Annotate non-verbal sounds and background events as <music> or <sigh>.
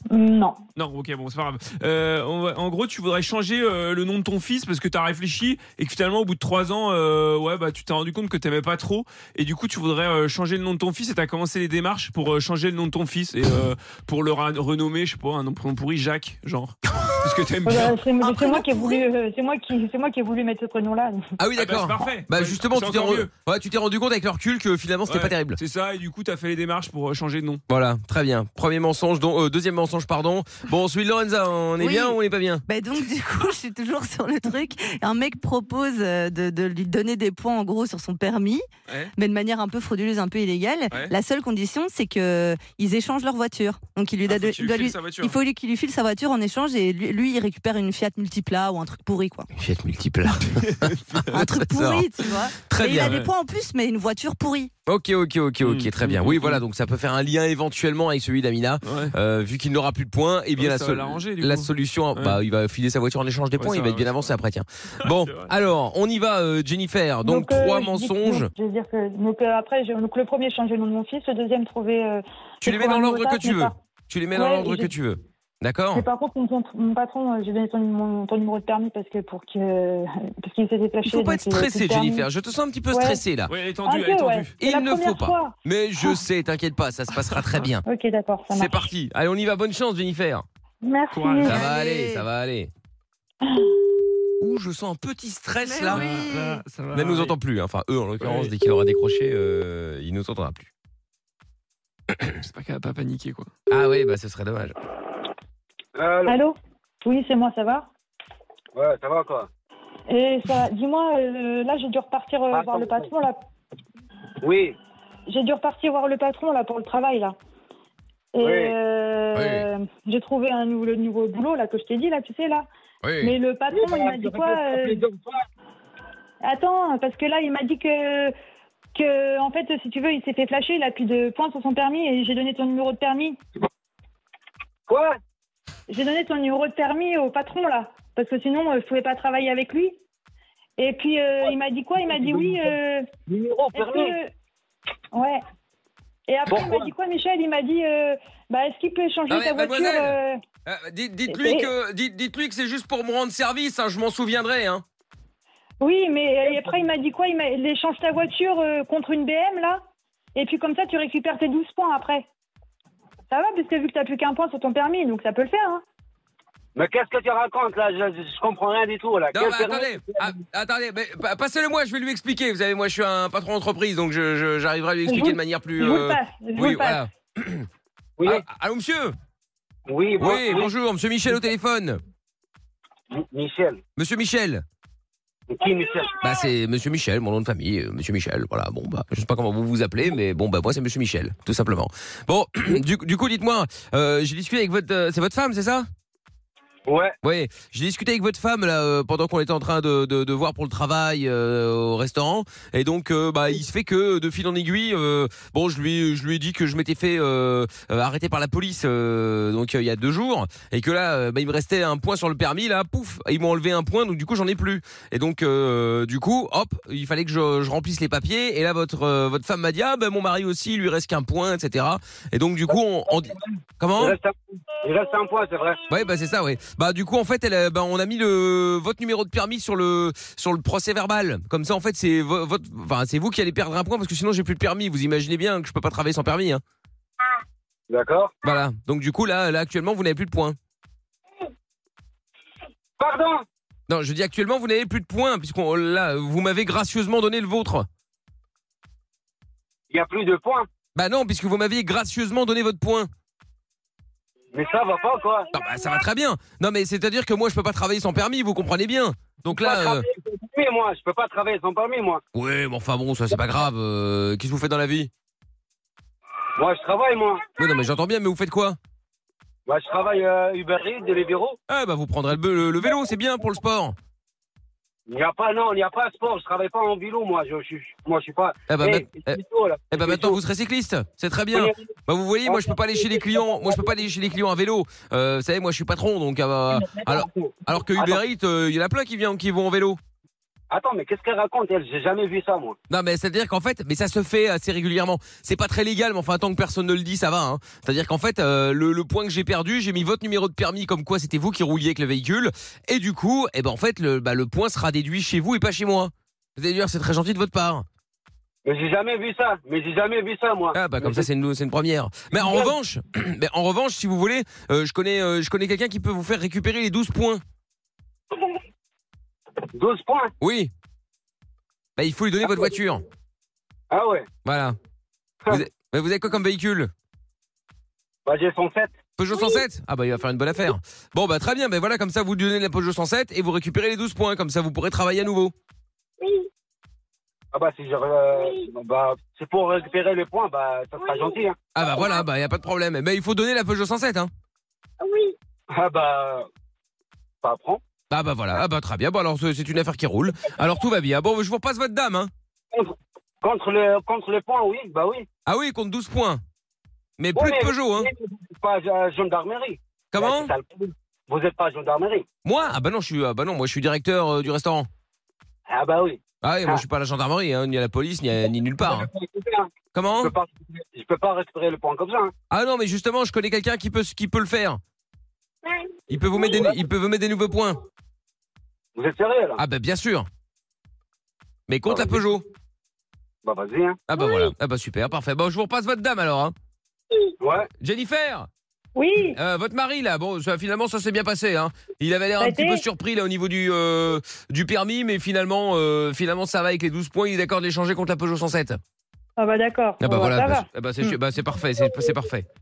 Non. Non, ok, bon, c'est pas grave. Euh, on va- en gros, tu voudrais changer euh, le nom de ton fils parce que t'as réfléchi et que finalement, au bout de trois ans, euh, ouais, bah, tu t'es rendu compte que t'aimais pas trop et du coup, tu voudrais euh, changer le nom de ton fils et t'as commencé les démarches pour euh, changer le nom de ton fils et euh, pour le ra- renommer, je sais pas, un nom prénom pourri, Jacques, genre. <laughs> Parce que t'aimes bien. Euh, c'est c'est prénom moi qui ai voulu, euh, c'est moi qui, c'est moi qui ai voulu mettre ce prénom-là. Ah oui, Ah, bah, d'accord. c'est parfait. Bah Ouais, justement, c'est tu t'es encore rendu... mieux. ouais, tu t'es rendu compte avec le recul que finalement c'était Ouais, pas terrible. C'est ça, et du coup, t'as fait les démarches pour euh, changer de nom. Voilà, très bien. Premier mensonge, donc, euh, deuxième mensonge, pardon. Bon, celui de Lorenza, on est Oui. bien ou on est pas bien Bah donc du coup, je suis toujours sur le truc. Un mec propose euh, de, de lui donner des points en gros sur son permis, Ouais. mais de manière un peu frauduleuse, un peu illégale. Ouais. La seule condition, c'est que ils échangent leur voiture. Donc il lui Ah, doit, faut que tu lui doit files lui- sa voiture. il faut lui- qu'il lui file sa voiture en échange et lui, lui, il récupère une Fiat Multipla ou un truc pourri <laughs> quoi. Fiat multiple. Un <laughs> truc Ça sort. pourri, tu vois. Très et bien. il a ouais. des points en plus, mais une voiture pourrie. Ok, ok, ok, ok, Mm, très mm, bien. Oui, mm, voilà, mm. donc ça peut faire un lien éventuellement avec celui d'Amina. Ouais. Euh, vu qu'il n'aura plus de points, et bien Ouais, la, ça sol- va l'arranger, du la coup. solution, bah, il va filer sa voiture en échange des Ouais, points, ça il va va, être bien ouais, avancé ça va. après, tiens. <laughs> Bon, C'est vrai. alors, on y va, euh, Jennifer. Donc, euh, trois je dis mensonges. non. Je veux dire que donc euh, après, je- donc le premier changer le nom de mon fils, le deuxième trouver. euh, Tu les mets trouver dans un l'ordre nouveau que taf, tu mais veux. par- Tu les mets dans Ouais, l'ordre et que j'ai- tu veux. D'accord Mais par contre, mon, ton- mon patron, euh, j'ai donné ton, mon- ton numéro de permis parce que pour que euh, parce qu'il s'était flashé. Il faut pas donc, être euh, stressé, le permis. Jennifer. Je te sens un petit peu Ouais. stressée là. Ouais, elle est Un Ah, tendue, peu, elle est tendue. ouais. C'est Il la ne faut première pas. fois. Mais je sais, t'inquiète pas, ça se passera très bien. Ok, d'accord, <laughs> ça C'est marche. parti. Allez, on y va. Bonne chance, Jennifer. Merci. Courage. Ça va Allez. aller, ça va aller. Ouh, je sens un petit stress Mais là. Ah oui. Là, ça va. Ne nous entend plus. hein. Enfin, eux, en l'occurrence, Ouais. dès qu'il aura décroché, euh, il nous entendra plus. J'espère qu'elle va pas paniquer, quoi. Ah oui, bah ce serait dommage. Allô Allô Oui, c'est moi, ça va Ouais, ça va quoi Et ça, dis-moi, euh, là, j'ai dû repartir euh, Ah, voir le attends. patron là. Oui, J'ai dû repartir voir le patron là pour le travail là. Et Oui. euh, j'ai trouvé un nouveau, le nouveau boulot là que je t'ai dit là, tu sais là. Mais le patron, il m'a dit quoi euh, Attends, parce que là, il m'a dit que, que, en fait, si tu veux, il s'est fait flasher, il a plus de points sur son permis et j'ai donné ton numéro de permis. Quoi j'ai donné son numéro de permis au patron, là, parce que sinon, euh, je pouvais pas travailler avec lui. Et puis, euh, il m'a dit quoi Il m'a dit oui. euh, Numéro est-ce que- Ouais. Et après, il m'a dit quoi, Michel Il m'a dit euh, bah, est-ce qu'il peut changer Non, mais ta voiture mademoiselle, euh, Euh, dites- Dites-lui que, dites, dites-lui que c'est juste pour me rendre service, hein, je m'en souviendrai. Hein. Oui, mais euh, après, il m'a dit quoi Il m'a il échange ta voiture euh, contre une BM, là. Et puis, comme ça, tu récupères tes 12 points après. Ça va, parce que vu que t'as plus qu'un point sur ton permis, donc ça peut le faire. Hein. Mais qu'est-ce que tu racontes là je, je- je comprends rien du tout là. Non, Quel mais permis attendez, ah, attendez, mais pa- passez-le moi, je vais lui expliquer. Vous savez, moi je suis un patron d'entreprise, donc je- je- j'arriverai à lui expliquer vous- de manière Je plus. vous le euh, passe. Je vous oui, le passe. voilà. Oui, Ah, allô, monsieur oui, bon, Oui, bonjour, monsieur Michel au téléphone. Mi- Michel. Monsieur Michel Qui Michel Ah. Bah, c'est monsieur Michel, mon nom de famille, euh, monsieur Michel. Voilà, bon, bah, je sais pas comment vous vous appelez, mais bon, bah, moi c'est monsieur Michel, tout simplement. Bon, <clears throat> du, du coup, dites-moi, euh, j'ai discuté avec votre. euh, c'est votre femme, c'est ça Ouais, Oui, j'ai discuté avec votre femme là euh, pendant qu'on était en train de, de, de voir pour le travail euh, au restaurant et donc euh, bah il se fait que de fil en aiguille euh, bon je lui je lui ai dit que je m'étais fait euh, euh, arrêter par la police euh, donc euh, il y a deux jours et que là euh, bah, il me restait un point sur le permis là pouf ils m'ont enlevé un point donc du coup j'en ai plus et donc euh, du coup hop il fallait que je, je remplisse les papiers et là votre euh, votre femme m'a dit ah ben mon mari aussi il lui reste qu'un point etc et donc du coup on, on dit- comment il reste, un, il reste un point, c'est vrai. Ouais, bah c'est ça, ouais. Bah du coup, en fait, elle, a- bah, on a mis le votre numéro de permis sur le sur le procès verbal. Comme ça, en fait, c'est vo- votre, enfin, c'est vous qui allez perdre un point parce que sinon, j'ai plus de permis. Vous imaginez bien que je peux pas travailler sans permis. Hein. D'accord. Voilà. Donc du coup, là, là, actuellement, vous n'avez plus de points. Pardon Non, je dis actuellement, vous n'avez plus de points puisqu'on oh là, vous m'avez gracieusement donné le vôtre. Il n'y a plus de points. Bah non, puisque vous m'aviez gracieusement donné votre point. Mais ça va pas quoi. Non, bah ça va très bien. Non, mais c'est à dire que moi, je peux pas travailler sans permis. Vous comprenez bien. Donc Je peux pas là, euh, travailler sans permis, moi, je peux pas travailler sans permis, moi. ouais, mais enfin bon, ça c'est pas grave. Euh, Qu'est-ce que vous faites dans la vie Moi, je travaille, moi. Oui, non, mais j'entends bien. Mais vous faites quoi Moi, je travaille euh, Uber Eats, de Libéraux. Ah bah vous prendrez le, le- le vélo, c'est bien pour le sport. Il n'y a pas, non, il n'y a pas de sport. Je travaille pas en vélo, moi. Je, je, moi, je suis pas. Ah bah, Eh, mat- c'est chaud, là. eh bah, C'est maintenant chaud. vous serez cycliste, c'est très bien. Bah vous voyez, moi je peux pas aller chez les clients, moi je peux pas aller chez les clients à vélo. Euh, vous savez, moi je suis patron donc euh, alors alors que Uber Eats, euh, il y en a plein qui viennent qui vont en vélo. Attends, mais qu'est-ce qu'elle raconte, elle J'ai jamais vu ça, moi. Non mais c'est à dire qu'en fait, mais ça se fait assez régulièrement. C'est pas très légal, mais enfin tant que personne ne le dit, ça va. Hein. C'est à dire qu'en fait, euh, le, le point que j'ai perdu, j'ai mis votre numéro de permis comme quoi c'était vous qui rouliez avec le véhicule, et du coup, eh ben en fait le bah, le point sera déduit chez vous et pas chez moi. D'ailleurs, c'est très gentil de votre part. Mais j'ai jamais vu ça. Mais j'ai jamais vu ça, moi. Ah bah comme ça c'est une c'est une première. Mais en revanche, <clears throat> mais en revanche si vous voulez, euh, je connais euh, je connais quelqu'un qui peut vous faire récupérer les 12 points. 12 points. Oui. Bah il faut lui donner votre voiture. Ah ouais. Voilà. Vous avez, bah, vous avez quoi comme véhicule Bah, j'ai 107. Peugeot 107 Ah bah il va faire une bonne affaire. Bon bah très bien, mais voilà comme ça vous lui donnez la Peugeot 107 et vous récupérez les 12 points comme ça vous pourrez travailler à nouveau. Ah bah, si je. euh, bah, c'est pour récupérer les points, bah, ça sera gentil, hein. Ah bah voilà, bah il y a pas de problème. Mais il faut donner la Peugeot 107 hein. Ah bah. Bah, prends. Ah bah voilà, ah bah très bien. Bon alors c'est c'est une affaire qui roule. Alors tout va bien. Bon je vous repasse votre dame hein. Contre le, contre les points, oui, bah oui. Ah oui, compte 12 points. Mais plus Ouais, de mais- Peugeot hein. C'est Pas euh, gendarmerie. Comment Bah, c'est ça le problème. Vous n'êtes pas gendarmerie. Moi Ah bah non, je suis ah bah non, moi je suis directeur euh, du restaurant. Ah bah oui. Ah oui, moi je suis pas à la gendarmerie, hein, ni à la police, ni, à- ni nulle part. <laughs> hein. Comment Je peux pas, je peux pas récupérer le point comme ça. hein. Ah non, mais justement, je connais quelqu'un qui peut qui peut le faire. Il peut vous mettre des, il peut vous mettre des nouveaux points. Vous êtes sérieux là Ah bah bien sûr. Mais contre Ah, la oui. Peugeot. Bah vas-y hein. Ah bah voilà. Ah bah super, parfait. Bon, je vous repasse votre dame alors. Hein. Ouais. Jennifer, Oui, euh, votre mari là, bon, ça, finalement ça s'est bien passé. Hein. Il avait l'air Ça un a petit été peu surpris là au niveau du euh, du permis, mais finalement euh, finalement ça va avec les 12 points. Il est d'accord de les changer contre la Peugeot 107. ah bah d'accord. Ah bah Bon, voilà, ça bah, va. c'est- ah bah c'est bah c'est parfait, c'est c'est parfait.